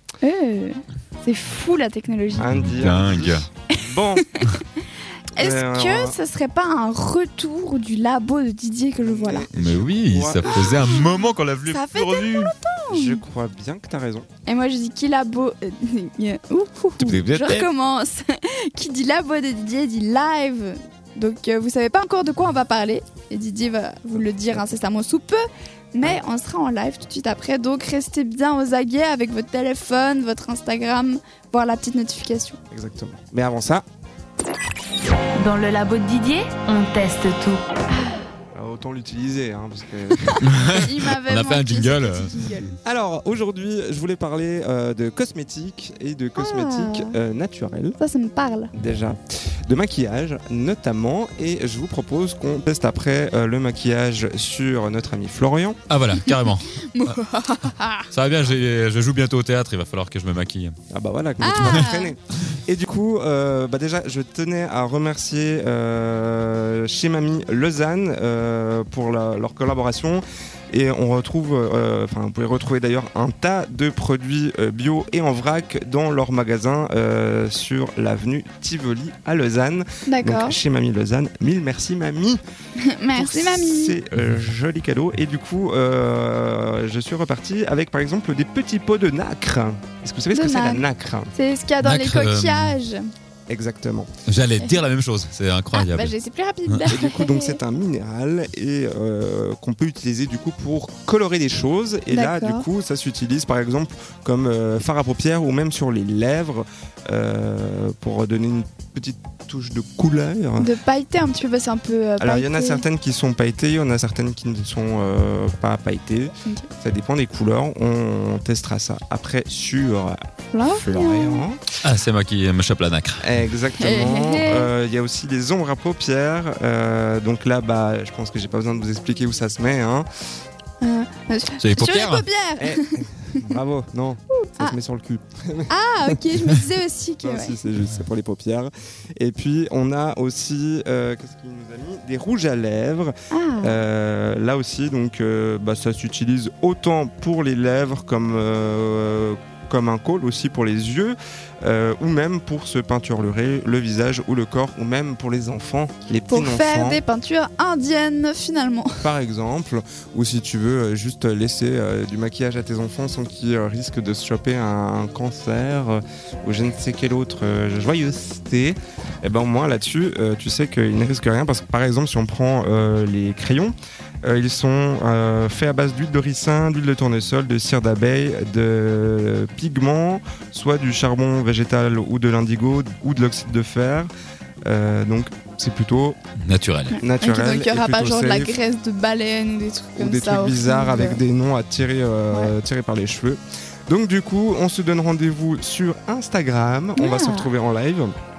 Euh, c'est fou la technologie. Indie, Dingue. indie. Bon. Est-ce Euh, que ce serait pas un retour du labo de Didier que je vois là Mais oui, Ouais. ça faisait un moment qu'on l'a vu. Ça fait revu. Je crois bien que t'as raison. Et moi je dis qui labo. euh, euh, ouh, ouh, ouh. je recommence. qui dit labo de Didier dit live. Donc euh, vous savez pas encore de quoi on va parler. Et Didier va vous le dire incessamment sous peu. Mais on sera en live tout de suite après. Donc restez bien aux aguets avec votre téléphone, votre Instagram, voir la petite notification. Exactement. Mais avant ça, Dans le labo de Didier, on teste tout. euh, autant l'utiliser. hein, parce que... Il m'avait On a manqué fait un ce jingle. euh. petit jingle. Alors, aujourd'hui, je voulais parler euh, de cosmétiques et de cosmétiques euh, naturels. Ça, ça me parle. déjà, de maquillage notamment. Et je vous propose qu'on teste après euh, le maquillage sur notre ami Florian. Ah voilà, carrément. Ça va bien, j'ai- je joue bientôt au théâtre, il va falloir que je me maquille. Ah bah voilà, comme Ah. tu m'as traîné. Et du coup, euh, bah déjà, je tenais à remercier euh, chez Mamie Lausanne euh, pour la- leur collaboration. Et on retrouve, euh, enfin, vous pouvez retrouver d'ailleurs un tas de produits euh, bio et en vrac dans leur magasin euh, sur l'avenue Tivoli à Lausanne. D'accord. Donc chez Mamie Lausanne. Mille merci, Mamie. Merci, pour mamie. Ces euh, jolis cadeaux. Et du coup, euh, je suis reparti avec par exemple des petits pots de nacre. Est-ce que vous savez ce De que c'est la nacre. nacre C'est ce qu'il y a dans les Nacre, euh, coquillages. Exactement. J'allais dire la même chose, c'est Ah, incroyable. bah, j'ai- c'est plus rapide. Et du coup, donc c'est un minéral et euh, qu'on peut utiliser du coup pour colorer des choses. Et là, du D'accord. coup, ça s'utilise par exemple comme euh, fard à paupières ou même sur les lèvres euh, pour donner une petite touche de couleur. De pailleter un petit peu, parce que c'est un peu. euh, Alors il y en a pailleté. certaines qui sont pailletées, il y en a certaines qui ne sont euh, pas pailletées. Ok. Ça dépend des couleurs. On testera ça après sur Là. Florian. ah, c'est moi qui me chope la nacre. Exactement. Eh, eh, eh. Euh, Il y a aussi des ombres à paupières. Euh, donc là, bah, je pense que j'ai pas besoin de vous expliquer où ça se met. Hein. Euh, C'est les Sur les paupières paupières. Eh, bravo. Non, ça se met sur le cul. Ah, ok, je me disais aussi que. Non, ouais. si, c'est juste, c'est pour les paupières. Et puis on a aussi, euh, qu'est-ce qu'il nous a mis Des rouges à lèvres. Ah, Euh, là aussi, donc, euh, bah, ça s'utilise autant pour les lèvres comme, euh, comme un col aussi pour les yeux, euh, ou même pour se peinturler le visage ou le corps, ou même pour les enfants, les petits pour faire enfants, des peintures indiennes, finalement. par exemple, ou si tu veux euh, juste laisser euh, du maquillage à tes enfants sans qu'ils euh, risquent de se choper un, un cancer euh, ou je ne sais quelle autre euh, joyeuseté, et ben au moins là-dessus, euh, tu sais qu'ils ne risquent rien parce que par exemple, si on prend euh, les crayons, euh, ils sont euh, faits à base d'huile de ricin, d'huile de tournesol, de cire d'abeille, de pigments, soit du charbon végétal ou de l'indigo ou de l'oxyde de fer. Euh, donc c'est plutôt Naturel. naturel. Ok, donc il n'y et aura pas plutôt genre de la safe graisse de baleine ou des trucs ou comme des ça. trucs horribles. bizarres avec des noms à tirer, euh, tirer par les cheveux. Donc du coup, on se donne rendez-vous sur Instagram. On va Ah. se retrouver en live